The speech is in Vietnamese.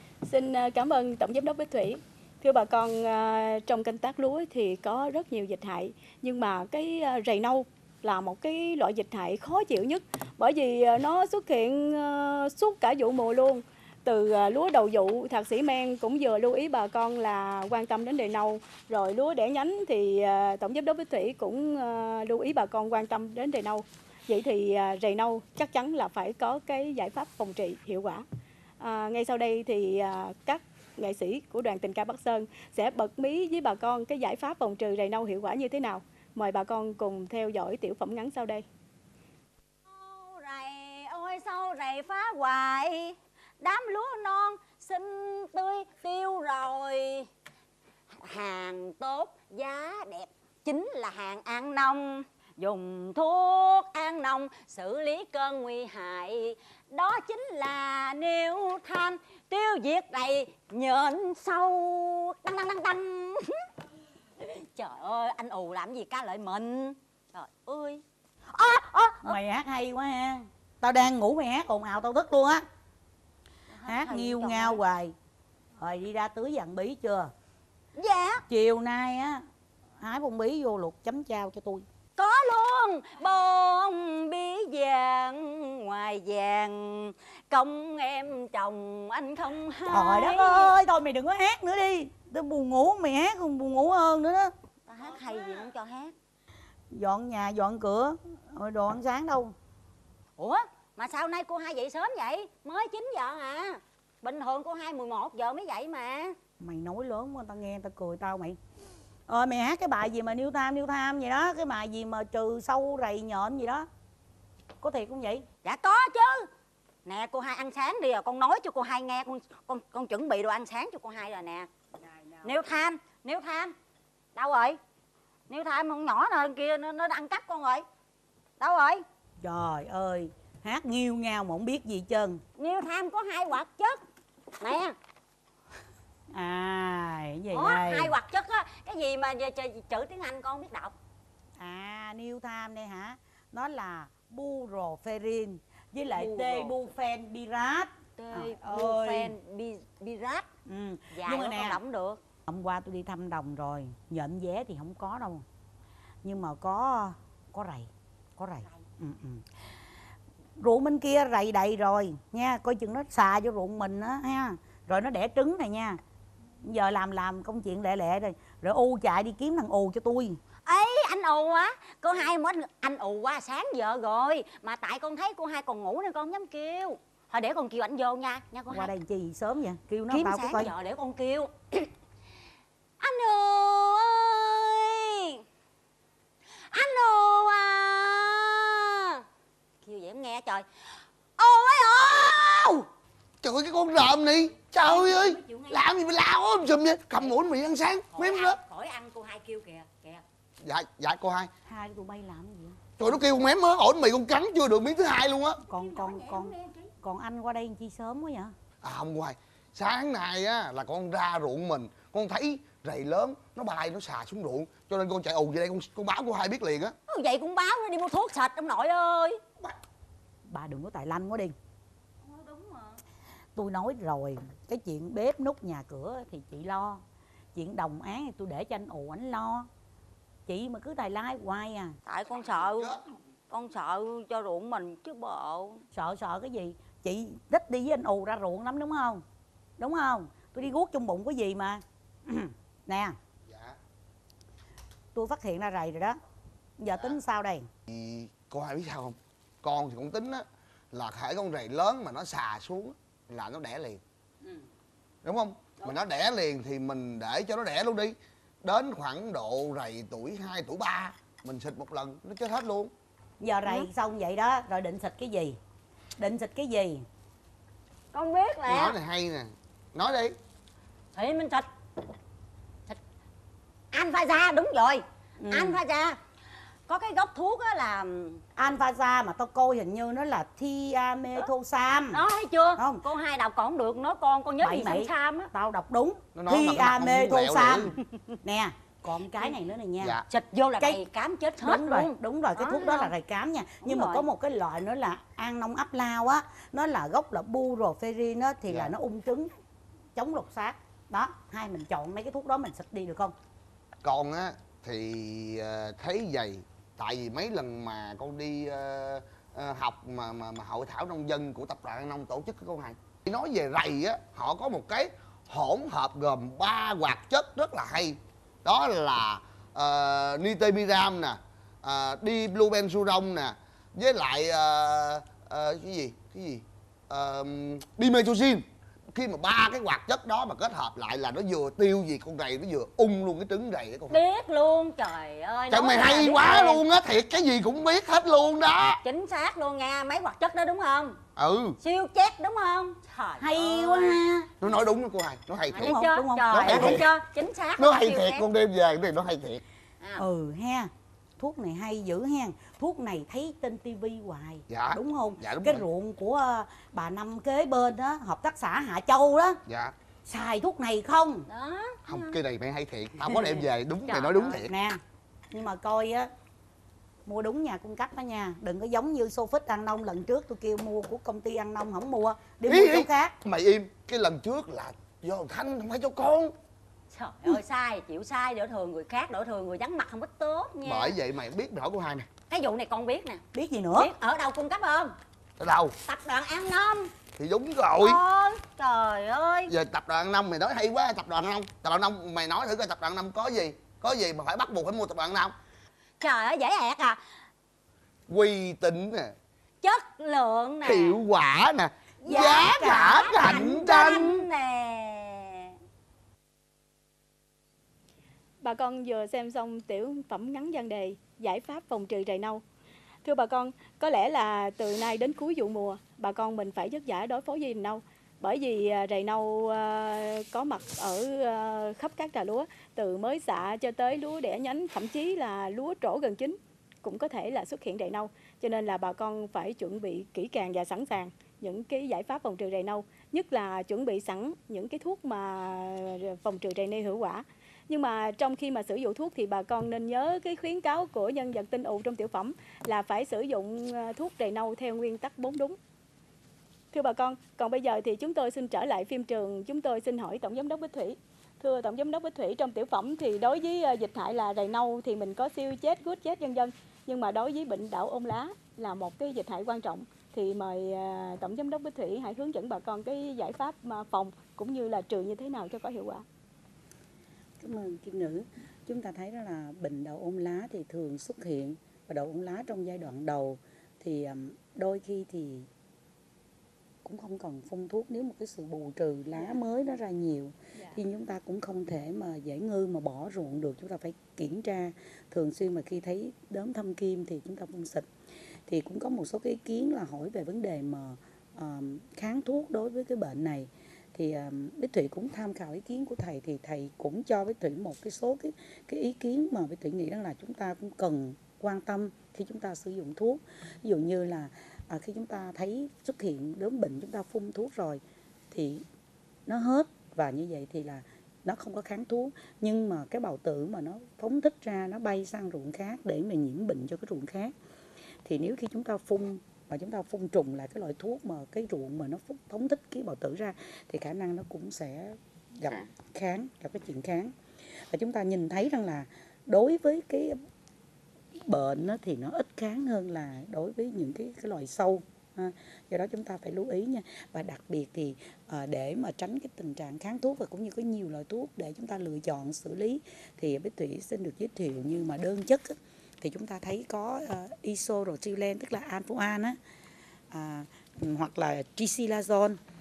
Xin à, cảm ơn Tổng Giám đốc Bích Thủy. Thưa bà con, à, trong canh tác lúa thì có rất nhiều dịch hại, nhưng mà cái à, rầy nâu là một cái loại dịch hại khó chịu nhất bởi vì nó xuất hiện suốt cả vụ mùa luôn. Từ lúa đầu vụ, thạc sĩ Men cũng vừa lưu ý bà con là quan tâm đến rầy nâu. Rồi lúa đẻ nhánh thì Tổng Giám đốc Bích Thủy cũng lưu ý bà con quan tâm đến rầy nâu. Vậy thì rầy nâu chắc chắn là phải có cái giải pháp phòng trị hiệu quả. À, ngay sau đây thì à, các nghệ sĩ của đoàn tình ca Bắc Sơn sẽ bật mí với bà con cái giải pháp phòng trừ rầy nâu hiệu quả như thế nào. Mời bà con cùng theo dõi tiểu phẩm ngắn sau đây. Rầy ôi sâu rầy phá hoại Đám lúa non xinh tươi tiêu rồi Hàng tốt giá đẹp chính là hàng an nông Dùng thuốc an nông xử lý cơn nguy hại. Đó chính là nêu tham. Tiêu diệt rầy nhện sâu. Đăng đăng đăng đăng. Trời ơi anh ù làm gì ca lợi mình? Trời ơi. Ơ ơ mày hát hay quá ha. Tao đang ngủ mày hát ồn ào tao thức luôn á. Hát nghiêu ngao ơi. hoài. Rồi đi ra tưới dàn bí chưa? Dạ. Chiều nay á hái bông bí vô luộc chấm chao cho tôi có luôn bông bí vàng ngoài vàng. Công em chồng anh không trời hay. đất ơi thôi mày đừng có hát nữa đi. Tao buồn ngủ mày hát còn buồn ngủ hơn nữa đó. Tao hát hay gì không cho hát. Dọn nhà dọn cửa. Rồi đồ ăn sáng đâu. Ủa mà sao nay cô hai dậy sớm vậy? Mới 9 giờ à. Bình thường cô hai 11 giờ mới dậy mà. Mày nói lớn quá tao nghe tao cười tao mày ờ mày hát cái bài gì mà niêu tham niêu tham vậy đó cái bài gì mà trừ sâu rầy nhện gì đó. Có thiệt không vậy? Dạ có chứ. Nè cô hai ăn sáng đi rồi con nói cho cô hai nghe con con con chuẩn bị đồ ăn sáng cho cô hai rồi nè. Nếu tham nếu tham đâu rồi? Nếu tham con nhỏ nè kia nó, nó ăn cắp con rồi. Đâu rồi? Trời ơi hát nghiêu ngao mà không biết gì trơn. Niêu tham có hai hoạt chất. Nè à cái gì có đây? hai hoạt chất á Cái gì mà chữ, chữ tiếng Anh con biết đọc? À niêu tham đây hả? Nó là buroferin với lại Buro. tebuphenirat Tê, ơi. Bufen, bi, birat ừ. Dài nhưng mà nè không được. hôm qua tôi đi thăm đồng rồi nhện vé thì không có đâu. Nhưng mà có có rầy có rầy. Ừ, ừ. ruộng bên kia rầy đầy rồi nha coi chừng nó xà vô ruộng mình á ha. Rồi nó đẻ trứng này nha giờ làm làm công chuyện lẹ lẹ rồi. Rồi u chạy đi kiếm thằng ù cho tôi. Ấy anh ù á cô hai mới anh ù qua sáng giờ rồi. Mà tại con thấy cô hai còn ngủ nên con dám kêu. Thôi để con kêu anh vô nha nha cô qua hai. đây làm chi sớm vậy? Kêu nó kiếm cái sáng coi. giờ để con kêu. Anh ù ơi! Anh ù à! Vậy không nghe trời. Ô ấy ô trời ơi cái con rợm này. Trời ơi. làm gì mà lao ôm sùm vậy? Cầm muỗng mì ăn sáng ăn, đó. khỏi ăn cô hai kêu kìa kìa. Dạ dạ cô hai. Hai tụi bay làm gì vậy? trời nó kêu con mém mới ổn mì con cắn chưa được miếng thứ hai luôn á. Còn còn còn còn anh qua đây chi sớm quá vậy? À không hai. Sáng nay á là con ra ruộng mình con thấy rầy lớn nó bay nó xà xuống ruộng cho nên con chạy ù về đây con con báo cô hai biết liền á. Ừ, vậy cũng báo nó đi mua thuốc sạch ông nội ơi. Bà đừng có tài lanh quá đi tôi nói rồi cái chuyện bếp nút nhà cửa thì chị lo. Chuyện đồng án thì tôi để cho anh ù ảnh lo. Chị mà cứ tài lai hoài à. Tại con sợ con sợ cho ruộng mình chứ bộ. Sợ sợ cái gì? Chị thích đi với anh ù ra ruộng lắm đúng không? Đúng không? Tôi đi guốc trong bụng có gì mà. Nè. Dạ. Tôi phát hiện ra rầy rồi đó. Giờ tính sao đây? Thì cô hai biết sao không? Con thì con tính á là hễ con rầy lớn mà nó xà xuống là nó đẻ liền. Đúng không? Mà nó đẻ liền thì mình để cho nó đẻ luôn đi. Đến khoảng độ rầy tuổi 2 tuổi 3 mình xịt một lần nó chết hết luôn. Giờ rầy xong vậy đó rồi định xịt cái gì? Định xịt cái gì? Con biết nói nè này hay nè. Nói đi. Thì mình xịt. Xịt alpha ra đúng rồi. Ừ. alpha ra có cái gốc thuốc á là alpha mà tao coi hình như nó là thiamethoxam đó thấy chưa? Không. cô hai đọc còn không được nói con con nhớ Bậy gì bậy. sam á. Tao đọc đúng. Thiamethoxam nè còn cái này nữa này nha. Dạ. Xịt vô là Cái- cám chết hết đúng rồi luôn. đúng rồi cái Đó, thuốc đó là rầy cám nha. Nhưng mà rồi. có một cái loại nữa là an nông áp lao á. Nó là gốc là buroferin á thì Dạ. là nó ung trứng chống lột xác. Đó hai mình chọn mấy cái thuốc đó mình xịt đi được không? Con á thì ờ, thấy vậy tại vì mấy lần mà con đi ờ, ờ, học mà mà mà hội thảo nông dân của tập đoàn An Nông tổ chức cái câu này nói về rầy á họ có một cái hỗn hợp gồm ba hoạt chất rất là hay. Đó là ờ, uh, nitemiram nè uh, diblubenzuron nè với lại uh, uh, cái gì cái gì? Uh, dimethoxin khi mà ba cái hoạt chất đó mà kết hợp lại là nó vừa tiêu diệt con rầy nó vừa ung luôn cái trứng rầy đấy con. Biết luôn trời ơi Trời mày hay quá liền. luôn á thiệt cái gì cũng biết hết luôn đó. Chính xác luôn nha mấy hoạt chất đó đúng không? Ừ. Siêu chết đúng không? Trời hay ơi. quá ha. Nó nói đúng đó cô hai nó hay thiệt. Đúng không? Đúng không? trời Nó hay thiệt. chưa? Chính xác nó hay thiệt con đêm về cái này nó hay thiệt. À, ừ ha thuốc này hay dữ hen thuốc này thấy trên tivi hoài Dạ. đúng không? Dạ, đúng cái rồi. ruộng của ờ, bà năm kế bên đó hợp tác xã hạ châu đó. Dạ. Xài thuốc này không? Đó. Không cái này mày hay thiệt. Tao có đem về đúng mày nói đúng thiệt. Nè nhưng mà coi á mua đúng nhà cung cấp đó nha. Đừng có giống như Sofit ăn nông lần trước tôi kêu mua của công ty ăn nông không mua đi Ý, mua chỗ khác. Mày im. Cái lần trước là do thằng thanh không phải cho con trời ơi sai chịu sai đỡ thường người khác đỡ thường người vắng mặt không có tốt nha. Bởi vậy mày biết rõ của hai nè. Cái vụ này con biết nè. Biết gì nữa? Biết ở đâu cung cấp không? Ở đâu? Tập đoàn an nông thì đúng rồi. Ôi trời ơi. Giờ tập đoàn năm mày nói hay quá tập đoàn năm tập đoàn năm mày nói thử coi tập đoàn năm có gì có gì mà phải bắt buộc phải mua tập đoàn năm trời ơi dễ ẹt à. Uy tín nè. Chất lượng nè. Hiệu quả nè. Giá cả cạnh tranh nè Bà con vừa xem xong tiểu phẩm ngắn gian đề giải pháp phòng trừ rầy nâu. Thưa bà con, có lẽ là từ nay đến cuối vụ mùa, bà con mình phải vất vả đối phó với rầy nâu. Bởi vì à, rầy nâu à, có mặt ở à, khắp các trà lúa, từ mới xạ cho tới lúa đẻ nhánh, thậm chí là lúa trổ gần chín cũng có thể là xuất hiện rầy nâu. Cho nên là bà con phải chuẩn bị kỹ càng và sẵn sàng những cái giải pháp phòng trừ rầy nâu, nhất là chuẩn bị sẵn những cái thuốc mà phòng trừ rầy nâu hiệu quả nhưng mà trong khi mà sử dụng thuốc thì bà con nên nhớ cái khuyến cáo của nhân vật tinh ụ trong tiểu phẩm là phải sử dụng ờ, thuốc rầy nâu theo nguyên tắc bốn đúng. Thưa bà con, còn bây giờ thì chúng tôi xin trở lại phim trường, chúng tôi xin hỏi Tổng Giám đốc Bích Thủy. Thưa Tổng Giám đốc Bích Thủy, trong tiểu phẩm thì đối với ờ, dịch hại là rầy nâu thì mình có siêu chết, gút chết vân vân. Nhưng mà đối với bệnh đậu ôn lá là một cái dịch hại quan trọng thì mời ờ, Tổng Giám đốc Bích Thủy hãy hướng dẫn bà con cái giải pháp mà phòng cũng như là trừ như thế nào cho có hiệu quả. Cảm ơn Kim Nữ. Chúng ta thấy đó là bệnh đậu ôn lá thì thường xuất hiện. Và đậu ôn lá trong giai đoạn đầu thì đôi khi thì cũng không cần phun thuốc. Nếu một cái sự bù trừ lá mới nó ra nhiều thì chúng ta cũng không thể mà dễ ngư mà bỏ ruộng được. Chúng ta phải kiểm tra thường xuyên mà khi thấy đốm thâm kim thì chúng ta phun xịt. Thì cũng có một số cái ý kiến là hỏi về vấn đề mà ờ, kháng thuốc đối với cái bệnh này thì ờ, Bích Thủy cũng tham khảo ý kiến của thầy thì thầy cũng cho Bích Thủy một cái số cái cái ý kiến mà Bích Thủy nghĩ rằng là chúng ta cũng cần quan tâm khi chúng ta sử dụng thuốc. Ví dụ như là à, khi chúng ta thấy xuất hiện đốm bệnh chúng ta phun thuốc rồi thì nó hết và như vậy thì là nó không có kháng thuốc. Nhưng mà cái bào tử mà nó phóng thích ra nó bay sang ruộng khác để mà nhiễm bệnh cho cái ruộng khác. Thì nếu khi chúng ta phun và chúng ta phun trùng lại cái loại thuốc mà cái ruộng mà nó phóng- thích cái bào tử ra thì khả năng nó cũng sẽ gặp Kháng. gặp cái chuyện kháng và chúng ta nhìn thấy rằng là đối với cái bệnh á, thì nó ít kháng hơn là đối với những cái, cái loài sâu ha. do đó chúng ta phải lưu ý nha và đặc biệt thì à, để mà tránh cái tình trạng kháng thuốc và cũng như có nhiều loại thuốc để chúng ta lựa chọn xử lý thì Bích Thủy xin được giới thiệu như mà đơn chất á, thì chúng ta thấy có ờ, uh, isoprotylen tức là alpha á à, hoặc là tricilazone